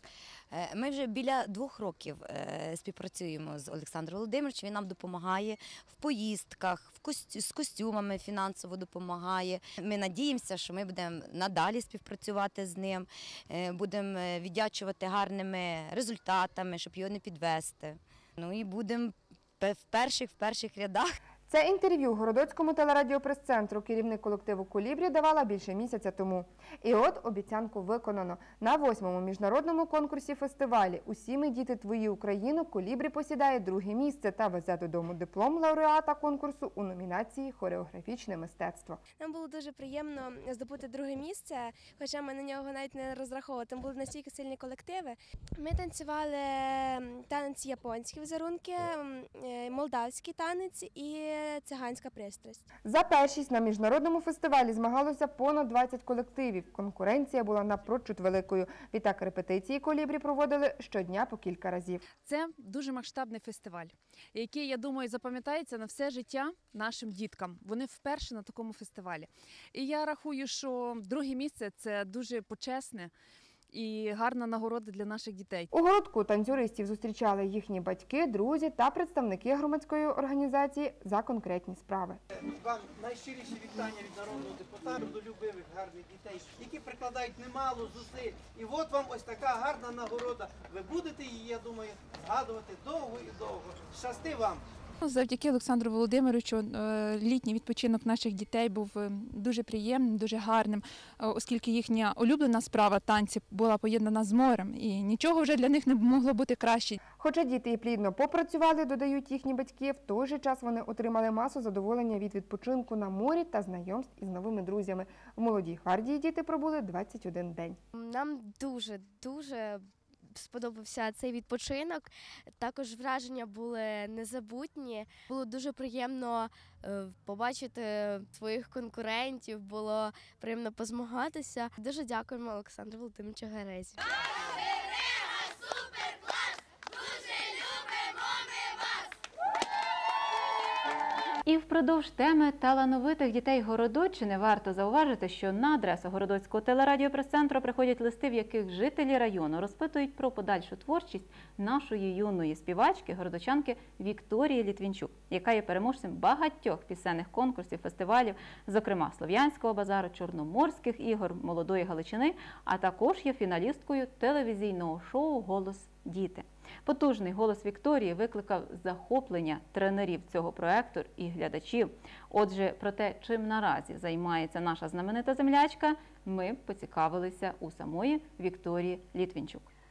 Е, Ми вже біля двох років е, співпрацюємо з Олександром Володимировичем. Він нам допомагає в поїздках, в костю- з костюмами фінансово допомагає. Ми надіємося, що ми будемо надалі співпрацювати з ним, е, будемо віддячувати гарними результатами, щоб його не підвести. Ну і будемо в перших в перших рядах. Це інтерв'ю Городоцькому телерадіопрес-центру керівник колективу Колібрі давала більше місяця тому. І от обіцянку виконано. На восьмому міжнародному конкурсі фестивалі Усі ми діти твої Україну Колібрі посідає друге місце та везе додому диплом лауреата конкурсу у номінації Хореографічне мистецтво. Нам було дуже приємно здобути друге місце, хоча ми на нього навіть не розраховували. Там були настільки сильні колективи. Ми танцювали танець японські візерунки, е, молдавський танець і циганська пристрасть. За першість на міжнародному фестивалі змагалося понад 20 колективів. Конкуренція була напрочуд великою. Відтак репетиції колібрі проводили щодня по кілька разів. Це дуже масштабний фестиваль, який, я думаю, запам'ятається на все життя нашим діткам. Вони вперше на такому фестивалі. І я рахую, що друге місце це дуже почесне і гарна нагорода для наших дітей. У городку танцюристів зустрічали їхні батьки, друзі та представники громадської організації за конкретні справи. Вам найщиріші вітання від народного депутата до любивих гарних дітей, які прикладають немало зусиль. І от вам ось така гарна нагорода. Ви будете її, я думаю, згадувати довго і довго. Щасти вам! Завдяки Олександру Володимировичу е, літній відпочинок наших дітей був е, дуже приємним, дуже гарним, е, оскільки їхня улюблена справа танці була поєднана з морем, і нічого вже для них не могло бути краще. Хоча діти і плідно попрацювали, додають їхні батьки, в той же час вони отримали масу задоволення від відпочинку на морі та знайомств із новими друзями. В молодій гвардії діти пробули 21 день. Нам дуже дуже сподобався цей відпочинок. Також враження були незабутні. Було дуже приємно е, побачити своїх конкурентів. Було приємно позмагатися. Дуже дякуємо Олександру Володимировичу Герезі. І впродовж теми талановитих дітей Городоччини варто зауважити, що на адресу Городоцького телерадіопрес-центру приходять листи, в яких жителі району розпитують про подальшу творчість нашої юної співачки, городочанки Вікторії Літвінчук, яка є переможцем багатьох пісенних конкурсів, фестивалів, зокрема Слов'янського базару, Чорноморських ігор, молодої Галичини, а також є фіналісткою телевізійного шоу Голос діти. Потужний голос Вікторії викликав захоплення тренерів цього проекту і глядачів. Отже, про те, чим наразі займається наша знаменита землячка, ми поцікавилися у самої Вікторії Літвінчук.